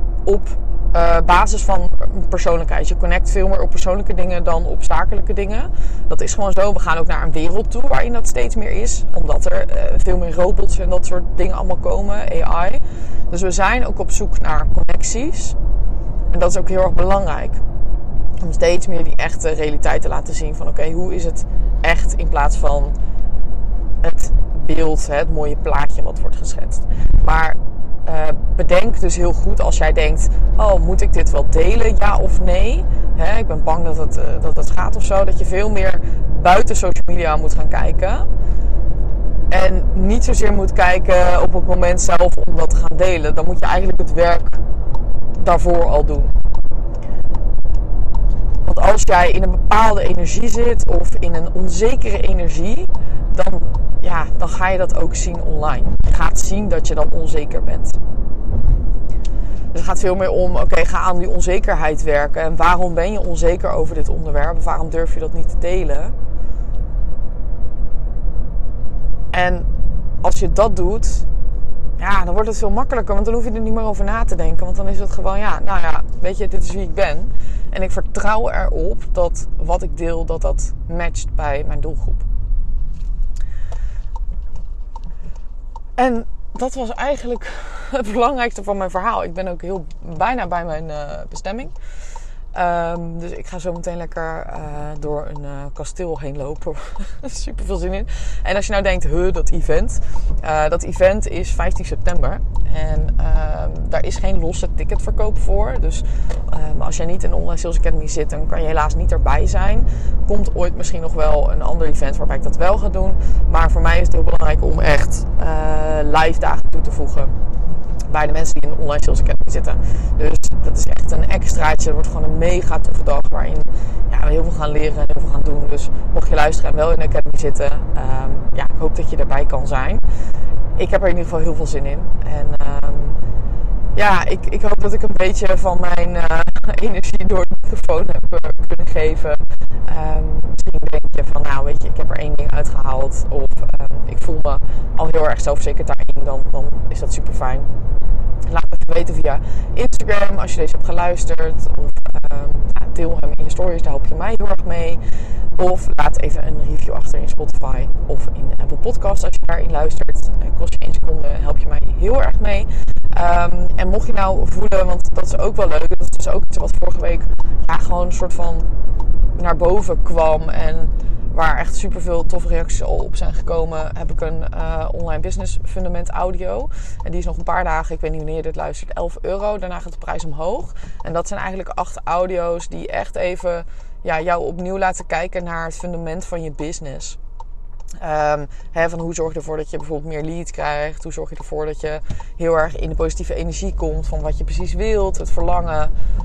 op uh, basis van persoonlijkheid. Je connect veel meer op persoonlijke dingen dan op zakelijke dingen. Dat is gewoon zo. We gaan ook naar een wereld toe waarin dat steeds meer is. Omdat er uh, veel meer robots en dat soort dingen allemaal komen. AI. Dus we zijn ook op zoek naar connecties. En dat is ook heel erg belangrijk. Om steeds meer die echte realiteit te laten zien. Van oké, hoe is het echt in plaats van het beeld, het mooie plaatje wat wordt geschetst. Maar uh, bedenk dus heel goed als jij denkt: Oh, moet ik dit wel delen? Ja of nee? Hè, ik ben bang dat het, uh, dat gaat of zo. Dat je veel meer buiten social media moet gaan kijken. En niet zozeer moet kijken op het moment zelf om dat te gaan delen. Dan moet je eigenlijk het werk daarvoor al doen. Want als jij in een bepaalde energie zit of in een onzekere energie, dan ja, dan ga je dat ook zien online. Je gaat zien dat je dan onzeker bent. Dus het gaat veel meer om, oké, ga aan die onzekerheid werken. En waarom ben je onzeker over dit onderwerp? Waarom durf je dat niet te delen? En als je dat doet, ja, dan wordt het veel makkelijker. Want dan hoef je er niet meer over na te denken. Want dan is het gewoon, ja, nou ja, weet je, dit is wie ik ben. En ik vertrouw erop dat wat ik deel, dat dat matcht bij mijn doelgroep. En dat was eigenlijk het belangrijkste van mijn verhaal. Ik ben ook heel bijna bij mijn uh, bestemming. Um, dus ik ga zo meteen lekker uh, door een uh, kasteel heen lopen. Super veel zin in. En als je nou denkt, huh, dat event. Uh, dat event is 15 september. En ehm, daar is geen losse ticketverkoop voor. Dus um, als jij niet in de Online Sales Academy zit, dan kan je helaas niet erbij zijn. Komt ooit misschien nog wel een ander event waarbij ik dat wel ga doen. Maar voor mij is het heel belangrijk om echt live dagen toe te voegen bij de mensen die in de Online Sales Academy zitten. Dus dat is echt een extraatje. Het wordt gewoon een mega toffe dag waarin ja, we heel veel gaan leren en heel veel gaan doen. Dus mocht je luisteren en wel in de Academy zitten, um, ja, ik hoop dat je erbij kan zijn. Ik heb er in ieder geval heel veel zin in. En um, ja, ik, ik hoop dat ik een beetje van mijn uh, energie door de microfoon heb uh, kunnen geven. Um, misschien denk je van, nou weet je, ik heb er één ding uitgehaald. Of ik voel me al heel erg zelfverzekerd daarin. Dan, dan is dat super fijn. Laat het weten via Instagram als je deze hebt geluisterd. Of um, deel hem in je stories, daar help je mij heel erg mee. Of laat even een review achter in Spotify of in Apple Podcast als je daarin luistert. Uh, kost je 1 seconde, help je mij heel erg mee. Um, en mocht je nou voelen, want dat is ook wel leuk. Dat is ook iets wat vorige week ja, gewoon een soort van naar boven kwam. En waar echt super veel toffe reacties op zijn gekomen, heb ik een uh, online business fundament audio. En die is nog een paar dagen, ik weet niet wanneer je dit luistert, 11 euro. Daarna gaat de prijs omhoog. En dat zijn eigenlijk acht audio's die echt even ja, jou opnieuw laten kijken naar het fundament van je business. Um, van hoe zorg je ervoor dat je bijvoorbeeld meer leads krijgt? Hoe zorg je ervoor dat je heel erg in de positieve energie komt van wat je precies wilt, het verlangen?